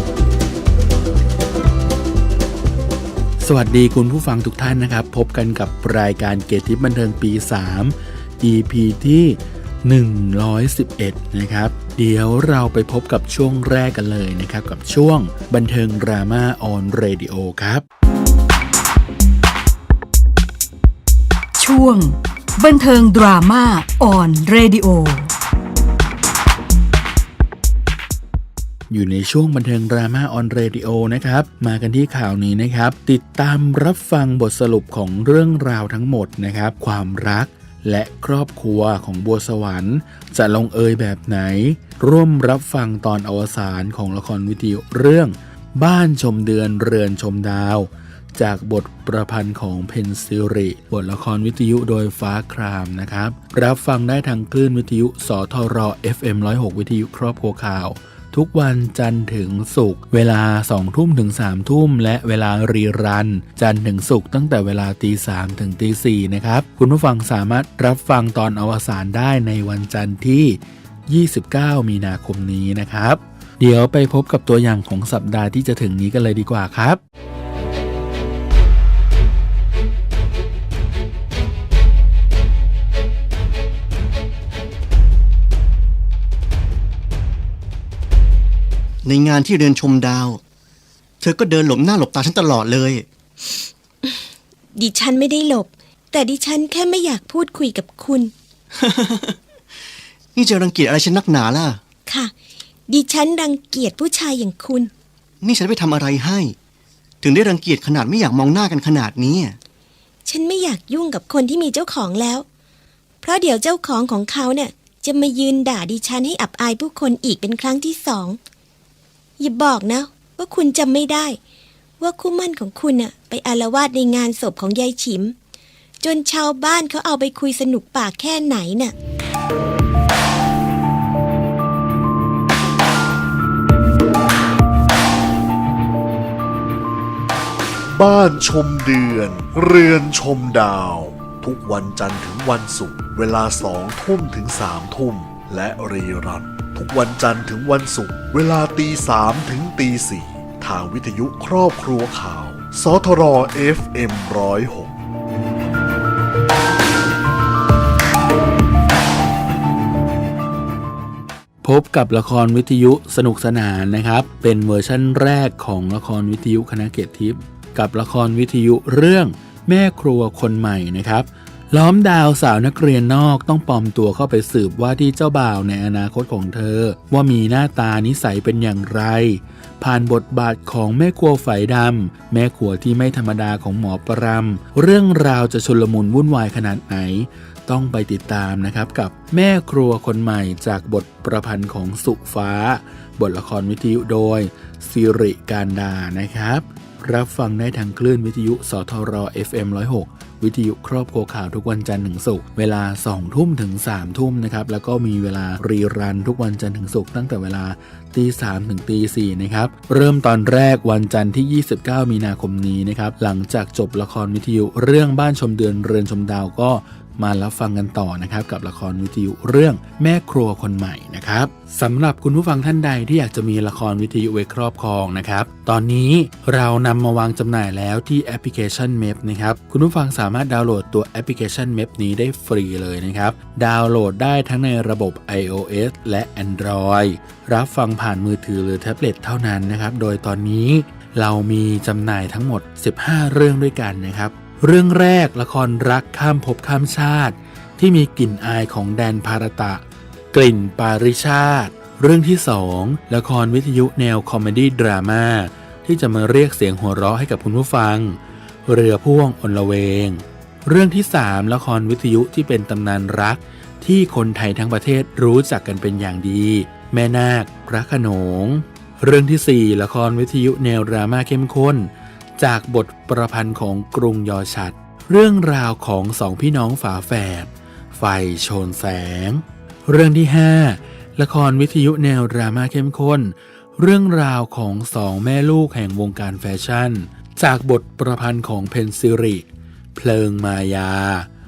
สวัสดีคุณผู้ฟังทุกท่านนะครับ พบกันกับรายการเกยรติบันเทิงปี 3 EP ที่ 111 นะครับ เดี๋ยวเราไปพบกับช่วงแรกกันเลยนะครับ กับช่วงบันเทิงดราม่าออนเรดิโอครับ ช่วง บันเทิงดราม่าออนเรดิโออยู่ในช่วงบันเทิงดราม่าออนเรดิโอนะครับ มากันที่ข่าวนี้นะครับ ติดตามรับฟังบทสรุปของเรื่องราวทั้งหมดนะครับ ความรักและครอบครัวของบัวสวรรค์ จะลงเอยแบบไหน ร่วมรับฟังตอนอวสานของละครวิทยุเรื่อง บ้านชมเดือนเรือนชมดาว จากบทประพันธ์ของเพนซิริบทละครวิทยุโดยฟ้าครามนะครับ รับฟังได้ทางคลื่นวิทยุสทร FM 106 วิทยุครอบครัวข่าว ทุกวันจันทร์ถึงศุกร์เวลา2ทุ่มถึง3ทุ่ม และเวลารีรัน จันทร์ถึงศุกร์ตั้งแต่เวลาตี3ถึงตี4นะครับ คุณผู้ฟังสามารถรับฟังตอนอวสานได้ในวันจันทร์ที่ 29 มีนาคมนี้นะครับเดี๋ยวไปพบกับตัวอย่างของสัปดาห์ที่จะถึงนี้กันเลยดีกว่าครับ ในงานที่เรือนชมดาว เธอก็เดินหลบหน้าหลบตาฉันตลอดเลย ดิฉันไม่ได้หลบ แต่ดิฉันแค่ไม่อยากพูดคุยกับคุณ นี่จะรังเกียจอะไรฉันนักหนาล่ะ ค่ะ ดิฉันรังเกียจผู้ชายอย่างคุณ นี่ฉันไปทำอะไรให้ ถึงได้รังเกียจขนาดไม่อยากมองหน้ากันขนาดนี้ฉันไม่อยากยุ่งกับคนที่มีเจ้าของแล้ว เพราะเดี๋ยวเจ้าของของเขาเนี่ย จะมายืนด่าดิฉันให้อับอายผู้คนอีกเป็นครั้งที่สอง อย่าบอกนะ ว่าคุณจำไม่ได้ ว่าคู่มั่นของคุณน่ะ ไปอาละวาดในงานศพของยายฉิม จนชาวบ้านเขาเอาไปคุยสนุกปากแค่ไหนน่ะ บ้านชมเดือน เรือนชมดาว ทุกวันจันทร์ถึงวันศุกร์เวลาสองทุ่มถึงสามทุ่ม และรีรัน ทุกวันจันทร์ถึงวันศุกร์เวลาตีสามถึงตีสี่ทางวิทยุครอบครัวข่าว สทร FM ร้อยหกพบกับละครวิทยุสนุกสนานนะครับ เป็นเวอร์ชั่นแรกของละครวิทยุคณะเกียรติทิพย์กับละครวิทยุเรื่องแม่ครัวคนใหม่นะครับ ล้อมดาวสาวนักเรียนนอกต้องปลอมตัวเข้าไปสืบว่าที่เจ้าบ่าวในอนาคตของเธอ ว่ามีหน้าตานิสัยเป็นอย่างไร ผ่านบทบาทของแม่ครัวไฝดำแม่ครัวที่ไม่ธรรมดาของหมอประรำเรื่องราวจะชลมุนวุ่นวายขนาดไหน ต้องไปติดตามนะครับกับแม่ครัวคนใหม่จากบทประพันธ์ของสุฟ้า บทละครวิทยุโดยสิริการดานะครับ รับฟังได้ทางคลื่นวิทยุสทร FM 106 วิทยุครอบครัวข่าวทุกวันจันทร์ถึงศุกร์เวลา 2 ทุ่มถึง 3 ทุ่มนะครับแล้วก็มีเวลารีรันทุกวันจันทร์ถึงศุกร์ตั้งแต่เวลาตี3ถึงตี4นะครับเริ่มตอนแรกวันจันทร์ที่ 29 มีนาคมนี้นะครับหลังจากจบละครวิทยุเรื่องบ้านชมเดือนเรือนชมดาวก็ มารับฟังกันต่อนะครับกับละครวิทยุเรื่องแม่ครัวคนใหม่นะครับสำหรับคุณผู้ฟังท่านใดที่อยากจะมีละครวิทยุไว้ครอบครองนะครับ ตอนนี้เรานำมาวางจำหน่ายแล้วที่แอปพลิเคชัน m ม p นะครับคุณผู้ฟังสามารถดาวน์โหลดตัวแอปพลิเคชัน m ม p นี้ได้ฟรีเลยนะครับ ดาวน์โหลดได้ทั้งในระบบ iOS และ Android รับฟังผ่านมือถือหรือแท็บเล็ตเท่านั้นนะครับ โดยตอนนี้เรามีจำหน่ายทั้งหมด 15 เรื่องด้วยกันนะครับ เรื่องแรกละครรักข้ามภพข้ามชาติ ที่มีกลิ่นอายของแดนภารตะ กลิ่นปาริชาติ เรื่องที่2ละครวิทยุแนวคอมเมดี้ดราม่าที่จะมาเรียกเสียงหัวเราะให้กับคุณผู้ฟัง เรือพ่วงอนละเวง เรื่องที่3ละครวิทยุที่เป็นตำนานรัก ที่คนไทยทั้งประเทศรู้จักกันเป็นอย่างดี แม่นาคพระขนง เรื่องทีสี่4ละครวิทยุแนวดราม่าเข้มข้น จากบทประพันธ์ของกรุงยอชัด เรื่องราวของสองพี่น้องฝาแฝดไฟโชนแสง เรื่องที่ 5 ละครวิทยุแนวดราม่าเข้มข้น เรื่องราวของสองแม่ลูกแห่งวงการแฟชั่น จากบทประพันธ์ของเพนซิริเพลิงมายา